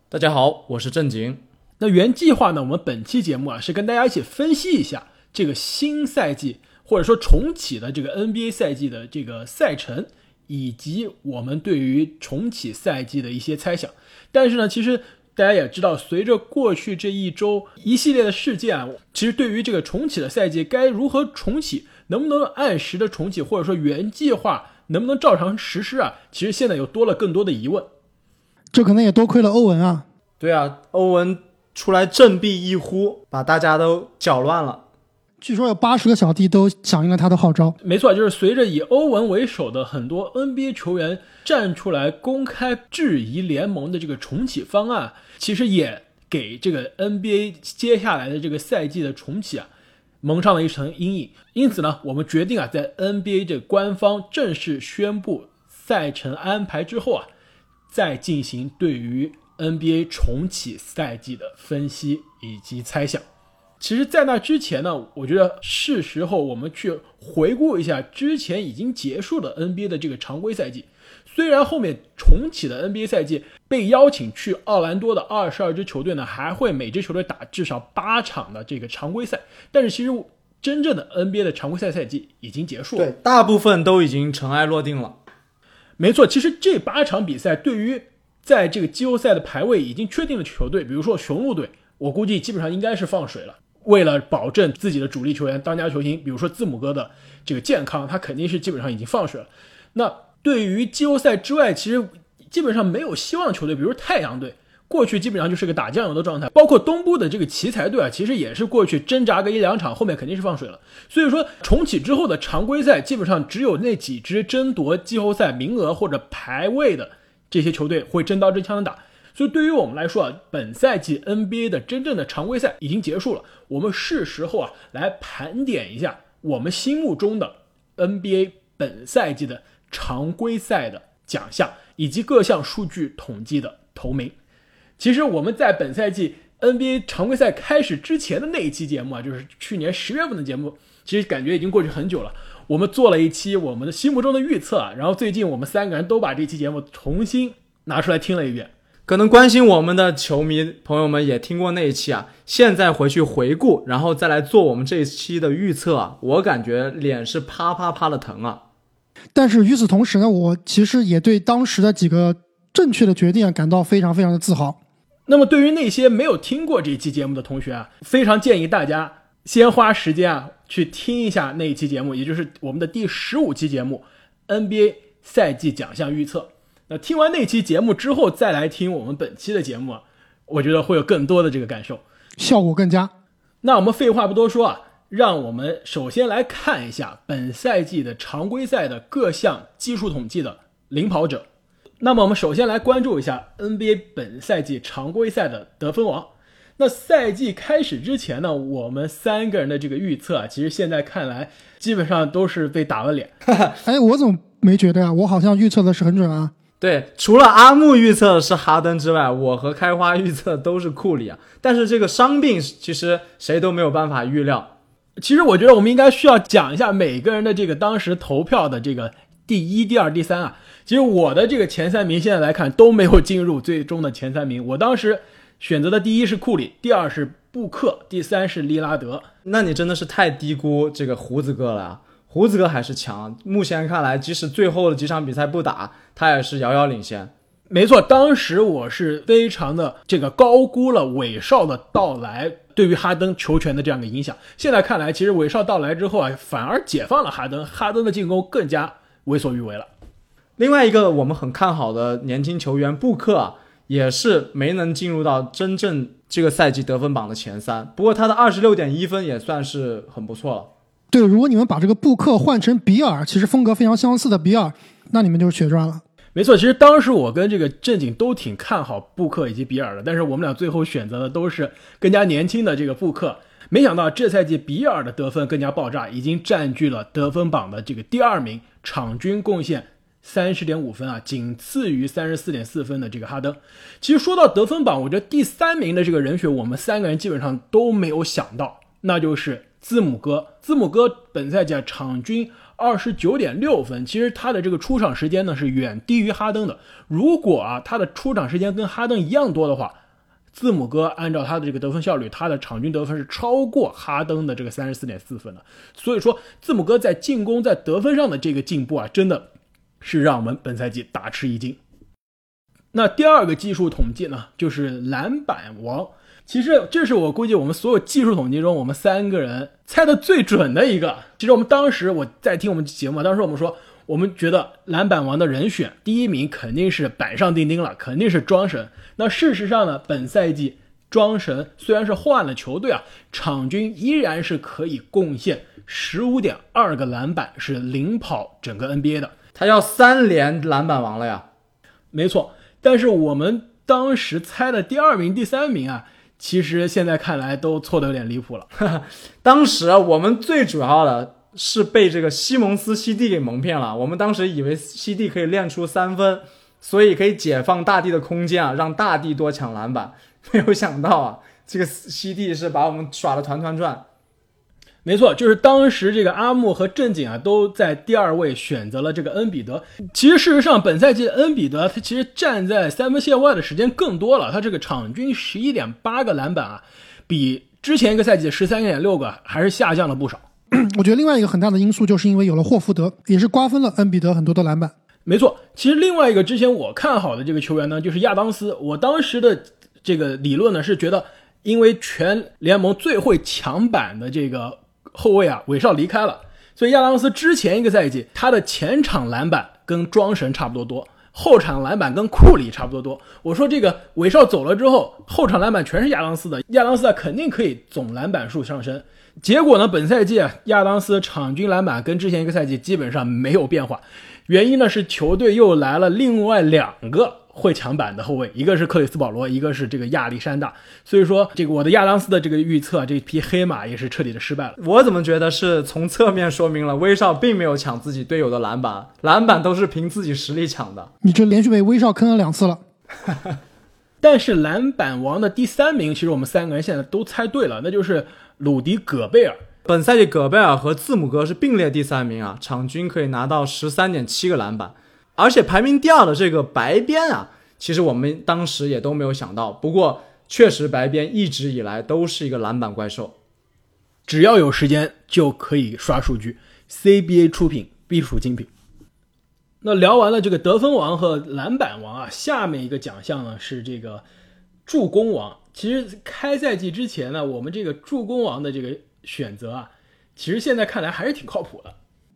大家好，我是正经。那原计划呢，我们本期节目啊是跟大家一起分析一下这个新赛季或者说重启的这个 NBA 赛季的这个赛程，以及我们对于重启赛季的一些猜想。但是呢，其实大家也知道，随着过去这一周一系列的事件啊，其实对于这个重启的赛季该如何重启，能不能按时的重启，或者说原计划。能不能照常实施啊？其实现在又多了更多的疑问。这可能也多亏了欧文啊。对啊，欧文出来振臂一呼，把大家都搅乱了。据说有八十个小弟都响应了他的号召。没错，就是随着以欧文为首的很多 NBA 球员站出来公开质疑联盟的这个重启方案，其实也给这个 NBA 接下来的这个赛季的重启啊。蒙上了一层阴影，因此呢，我们决定啊，在 NBA 这官方正式宣布赛程安排之后啊，再进行对于 NBA 重启赛季的分析以及猜想。其实，在那之前呢，我觉得是时候我们去回顾一下之前已经结束的 NBA 的这个常规赛季。虽然后面重启的 NBA 赛季被邀请去奥兰多的二十二支球队呢，还会每支球队打至少八场的这个常规赛，但是其实真正的 NBA 的常规赛赛季已经结束了，对，大部分都已经尘埃落定了。没错，其实这八场比赛对于在这个季后赛的排位已经确定的球队，比如说雄鹿队，我估计基本上应该是放水了。为了保证自己的主力球员、当家球星，比如说字母哥的这个健康，他肯定是基本上已经放水了。那对于季后赛之外，其实基本上没有希望球队，比如太阳队，过去基本上就是个打酱油的状态。包括东部的这个奇才队啊，其实也是过去挣扎个一两场，后面肯定是放水了。所以说，重启之后的常规赛，基本上只有那几支争夺季后赛名额或者排位的这些球队会真刀真枪的打。所以对于我们来说啊，本赛季 NBA 的真正的常规赛已经结束了，我们是时候啊来盘点一下我们心目中的 NBA 本赛季的。常规赛的奖项以及各项数据统计的头名，其实我们在本赛季 NBA 常规赛开始之前的那一期节目啊，就是去年十月份的节目，其实感觉已经过去很久了。我们做了一期我们的心目中的预测啊，然后最近我们三个人都把这期节目重新拿出来听了一遍。可能关心我们的球迷朋友们也听过那一期啊，现在回去回顾，然后再来做我们这一期的预测啊，我感觉脸是啪啪啪的疼啊。但是与此同时呢，我其实也对当时的几个正确的决定感到非常非常的自豪。那么对于那些没有听过这一期节目的同学啊，非常建议大家先花时间啊去听一下那一期节目，也就是我们的第十五期节目 NBA 赛季奖项预测。那听完那期节目之后再来听我们本期的节目啊，我觉得会有更多的这个感受，效果更佳。那我们废话不多说啊。让我们首先来看一下本赛季的常规赛的各项技术统计的领跑者。那么，我们首先来关注一下 NBA 本赛季常规赛的得分王。那赛季开始之前呢，我们三个人的这个预测啊，其实现在看来基本上都是被打了脸。哎，我怎么没觉得呀？我好像预测的是很准啊。对，除了阿木预测的是哈登之外，我和开花预测都是库里啊。但是这个伤病其实谁都没有办法预料。其实我觉得我们应该需要讲一下每个人的这个当时投票的这个第一、第二、第三啊。其实我的这个前三名现在来看都没有进入最终的前三名。我当时选择的第一是库里，第二是布克，第三是利拉德。那你真的是太低估这个胡子哥了。胡子哥还是强，目前看来，即使最后的几场比赛不打，他也是遥遥领先。没错，当时我是非常的这个高估了韦少的到来对于哈登球权的这样一个影响。现在看来，其实韦少到来之后啊，反而解放了哈登，哈登的进攻更加为所欲为了。另外一个我们很看好的年轻球员布克啊，也是没能进入到真正这个赛季得分榜的前三。不过他的二十六点一分也算是很不错了。对，如果你们把这个布克换成比尔，其实风格非常相似的比尔，那你们就是血赚了。没错，其实当时我跟这个正经都挺看好布克以及比尔的，但是我们俩最后选择的都是更加年轻的这个布克。没想到这赛季比尔的得分更加爆炸，已经占据了得分榜的这个第二名，场均贡献三十点五分啊，仅次于三十四点四分的这个哈登。其实说到得分榜，我觉得第三名的这个人选，我们三个人基本上都没有想到，那就是字母哥。字母哥本赛季啊场均二十九点六分。其实他的这个出场时间呢是远低于哈登的。如果啊他的出场时间跟哈登一样多的话，字母哥按照他的这个得分效率，他的场均得分是超过哈登的这个三十四点四分的。所以说，字母哥在进攻在得分上的这个进步啊，真的是让我们本赛季大吃一惊。那第二个技术统计呢，就是篮板王。其实这是我估计我们所有技术统计中，我们三个人猜的最准的一个。其实我们当时我在听我们节目，当时我们说，我们觉得篮板王的人选第一名肯定是板上钉钉了，肯定是庄神。那事实上呢，本赛季庄神虽然是换了球队啊，场均依然是可以贡献十五点二个篮板，是领跑整个 NBA 的。他要三连篮板王了呀！没错，但是我们当时猜的第二名、第三名啊。其实现在看来都错的有点离谱了。当时我们最主要的是被这个西蒙斯西蒂给蒙骗了。我们当时以为西蒂可以练出三分，所以可以解放大地的空间啊，让大地多抢篮板。没有想到啊，这个西蒂是把我们耍的团团转。没错，就是当时这个阿木和正经啊都在第二位选择了这个恩比德。其实事实上，本赛季恩比德他其实站在三分线外的时间更多了，他这个场均十一点八个篮板啊，比之前一个赛季十三点六个还是下降了不少。我觉得另外一个很大的因素就是因为有了霍福德，也是瓜分了恩比德很多的篮板。没错，其实另外一个之前我看好的这个球员呢，就是亚当斯。我当时的这个理论呢是觉得，因为全联盟最会抢板的这个。后卫啊，韦少离开了，所以亚当斯之前一个赛季他的前场篮板跟庄神差不多多，后场篮板跟库里差不多多。我说这个韦少走了之后，后场篮板全是亚当斯的，亚当斯啊肯定可以总篮板数上升。结果呢，本赛季啊，亚当斯场均篮板跟之前一个赛季基本上没有变化，原因呢是球队又来了另外两个。会抢板的后卫，一个是克里斯保罗，一个是这个亚历山大。所以说，这个我的亚当斯的这个预测，这匹黑马也是彻底的失败了。我怎么觉得是从侧面说明了威少并没有抢自己队友的篮板，篮板都是凭自己实力抢的。你这连续被威少坑了两次了。但是篮板王的第三名，其实我们三个人现在都猜对了，那就是鲁迪·戈贝尔。本赛季戈贝尔和字母哥是并列第三名啊，场均可以拿到十三点七个篮板。而且排名第二的这个白边啊，其实我们当时也都没有想到。不过确实，白边一直以来都是一个篮板怪兽，只要有时间就可以刷数据。CBA 出品必属精品。那聊完了这个得分王和篮板王啊，下面一个奖项呢是这个助攻王。其实开赛季之前呢，我们这个助攻王的这个选择啊，其实现在看来还是挺靠谱的。